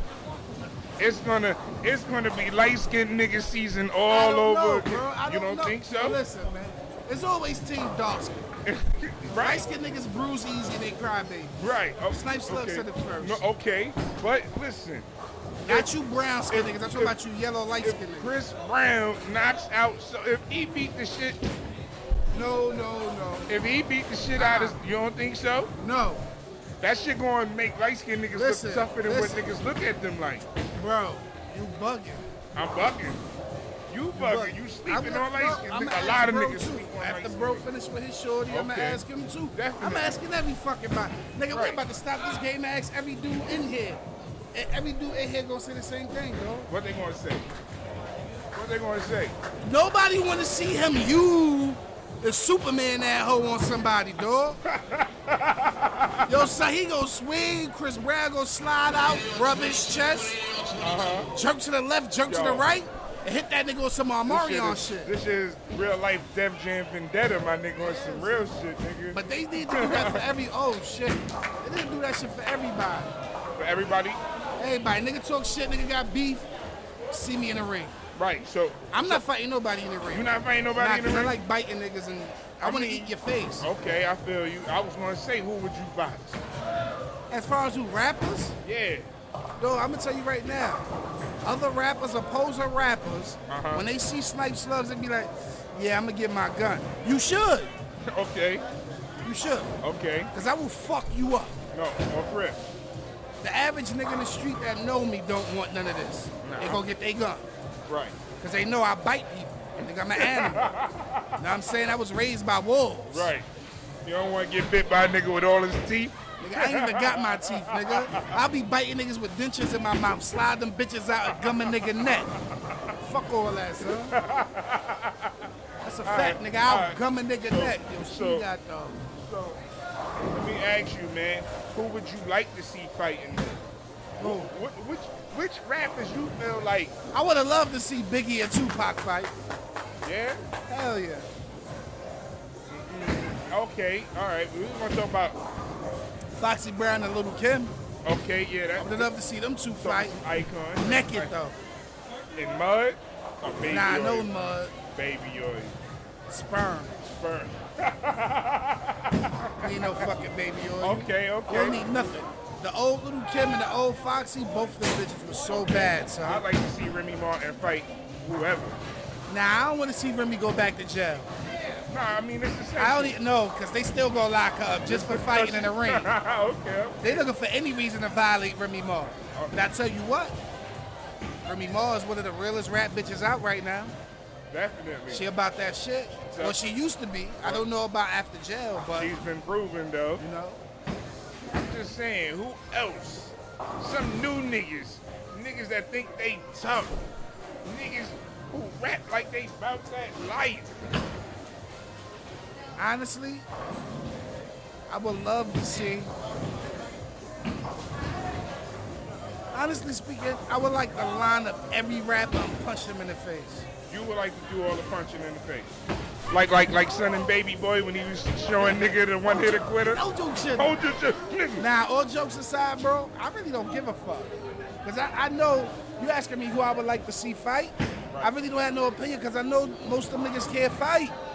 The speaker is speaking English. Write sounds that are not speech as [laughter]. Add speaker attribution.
Speaker 1: It's gonna, it's gonna be light skinned nigga season
Speaker 2: I
Speaker 1: all
Speaker 2: don't
Speaker 1: over.
Speaker 2: know,
Speaker 1: again.
Speaker 2: bro. I
Speaker 1: you don't
Speaker 2: know.
Speaker 1: think so?
Speaker 2: Listen, man. It's always team dark skin. Light
Speaker 1: right.
Speaker 2: skin niggas bruise easy and they cry baby.
Speaker 1: Right. Oh,
Speaker 2: Snipes looks at it first.
Speaker 1: No, okay, but listen.
Speaker 2: Not you brown skin
Speaker 1: if-
Speaker 2: niggas. I'm talking
Speaker 1: if-
Speaker 2: about you yellow light
Speaker 1: If
Speaker 2: skin niggas.
Speaker 1: Chris Brown knocks out, so if he beat the shit
Speaker 2: No, no, no,
Speaker 1: If he beat the shit out
Speaker 2: Ah.
Speaker 1: of you don't think so?
Speaker 2: no,
Speaker 1: That shit going to make light skinned niggas
Speaker 2: Listen,
Speaker 1: look tougher than
Speaker 2: listen.
Speaker 1: what niggas look at them like.
Speaker 2: bro. You bugging.
Speaker 1: I'm bucking. You
Speaker 2: Bugging.
Speaker 1: bucking. You sleeping
Speaker 2: I'ma-
Speaker 1: on light skinned
Speaker 2: I'ma
Speaker 1: niggas. A
Speaker 2: ask
Speaker 1: lot of
Speaker 2: bro,
Speaker 1: niggas
Speaker 2: too.
Speaker 1: sleep on light
Speaker 2: After
Speaker 1: skinned
Speaker 2: bro finish with his shorty, I'ma
Speaker 1: Okay.
Speaker 2: ask him too. I'm
Speaker 1: Definitely.
Speaker 2: asking every fucking body. Nigga, we
Speaker 1: Right.
Speaker 2: about to stop this game. and Ask every dude in here. And every dude in here gonna say the same thing, bro.
Speaker 1: What they going to say? What they going to say?
Speaker 2: Nobody wanna see him. You, the Superman that hoe on somebody, dog. Yo, son, he gonna swing. Chris Brown gonna slide out, rub his chest, jerk to the left, jerk to
Speaker 1: Uh-huh. Yo.
Speaker 2: the right, and hit that nigga with some Armarion
Speaker 1: this
Speaker 2: shit.
Speaker 1: is, This is real life Def Jam Vendetta, my nigga. On some real shit, nigga.
Speaker 2: But they need to do that for every oh shit. They need to do that shit for everybody.
Speaker 1: For everybody.
Speaker 2: Everybody, nigga talk shit, nigga got beef. See me in the ring.
Speaker 1: Right. So
Speaker 2: I'm not fighting nobody in the ring.
Speaker 1: you not fighting nobody
Speaker 2: Nah,
Speaker 1: in the
Speaker 2: 'cause
Speaker 1: ring?
Speaker 2: I like biting niggas and I,
Speaker 1: I
Speaker 2: want to
Speaker 1: mean-
Speaker 2: eat your face.
Speaker 1: okay, I feel you. I was going to say, who would you box?
Speaker 2: As far as who rappers,
Speaker 1: Yeah. [laughs]
Speaker 2: No, I'm gonna tell you right now. Other rappers, opposer rappers,
Speaker 1: Uh-huh.
Speaker 2: when they see Snipe Slugs, they be like, "Yeah, I'm gonna get my gun." You should.
Speaker 1: Okay,
Speaker 2: You should.
Speaker 1: okay.
Speaker 2: Cause I will fuck you up.
Speaker 1: No, off rip.
Speaker 2: The average nigga in the street that know me don't want none of this. They
Speaker 1: Nah.
Speaker 2: go get their gun.
Speaker 1: Right.
Speaker 2: Cause they know I bite people. Nigga, I'm an
Speaker 1: [laughs]
Speaker 2: animal. know what I'm saying? I was raised by wolves.
Speaker 1: Right. You don't want to get bit by a nigga with all his teeth.
Speaker 2: Nigga, I ain't even got my teeth, nigga. I'll be biting niggas with dentures in my mouth, slide them bitches out and gum a nigga neck. Fuck all that, son. That's a fact, nigga. I'll
Speaker 1: alright.
Speaker 2: gum a nigga
Speaker 1: So-
Speaker 2: neck. Yo, she
Speaker 1: so-
Speaker 2: got though.
Speaker 1: So, let me ask you, man, who would you like to see fighting? this?
Speaker 2: Who?
Speaker 1: Which, which which rappers you feel like?
Speaker 2: I would have loved to see Biggie and Tupac fight.
Speaker 1: Yeah.
Speaker 2: Hell yeah.
Speaker 1: Okay. All right. We want to talk about.
Speaker 2: Foxy Brown and Little Kim.
Speaker 1: Okay. Yeah.
Speaker 2: I
Speaker 1: That,
Speaker 2: would have loved to see them two fight.
Speaker 1: Icon.
Speaker 2: Naked though.
Speaker 1: In mud. Or baby
Speaker 2: Nah, no
Speaker 1: oil?
Speaker 2: mud.
Speaker 1: Baby oil.
Speaker 2: Sperm.
Speaker 1: Sperm.
Speaker 2: Ain't no fucking baby oil.
Speaker 1: Okay.
Speaker 2: You don't
Speaker 1: Okay.
Speaker 2: need nothing. The old Little Kim and the old Foxy, both of them bitches was so bad, son.
Speaker 1: I'd like to see Remy Ma and fight whoever.
Speaker 2: Nah, I don't want to see Remy go back to jail.
Speaker 1: Nah, I mean it's the same.
Speaker 2: I don't even know, because they still gonna lock her up just for fighting in the ring.
Speaker 1: [laughs] okay.
Speaker 2: They looking for any reason to violate Remy Ma. And I tell you what, Remy Ma is one of the realest rap bitches out right now.
Speaker 1: Definitely.
Speaker 2: She about that shit. Well, she used to be. I don't know about after jail, but you
Speaker 1: She's been proven though.
Speaker 2: know.
Speaker 1: I'm just saying, who else? Some new niggas. Niggas that think they tough. Niggas who rap like they bout that life.
Speaker 2: Honestly, I would love to see. Honestly speaking, I would like to line up every rapper and punch them in the face.
Speaker 1: You would like to do all the punching in the face. Like like like son and baby boy when he was showing nigga the one hitter quitter.
Speaker 2: No joke shit.
Speaker 1: Hold your shit, nigga.
Speaker 2: Now, all jokes aside, bro, I really don't give a fuck. Because I, I know you asking me who I would like to see fight. I really don't have no opinion because I know most of them niggas can't fight.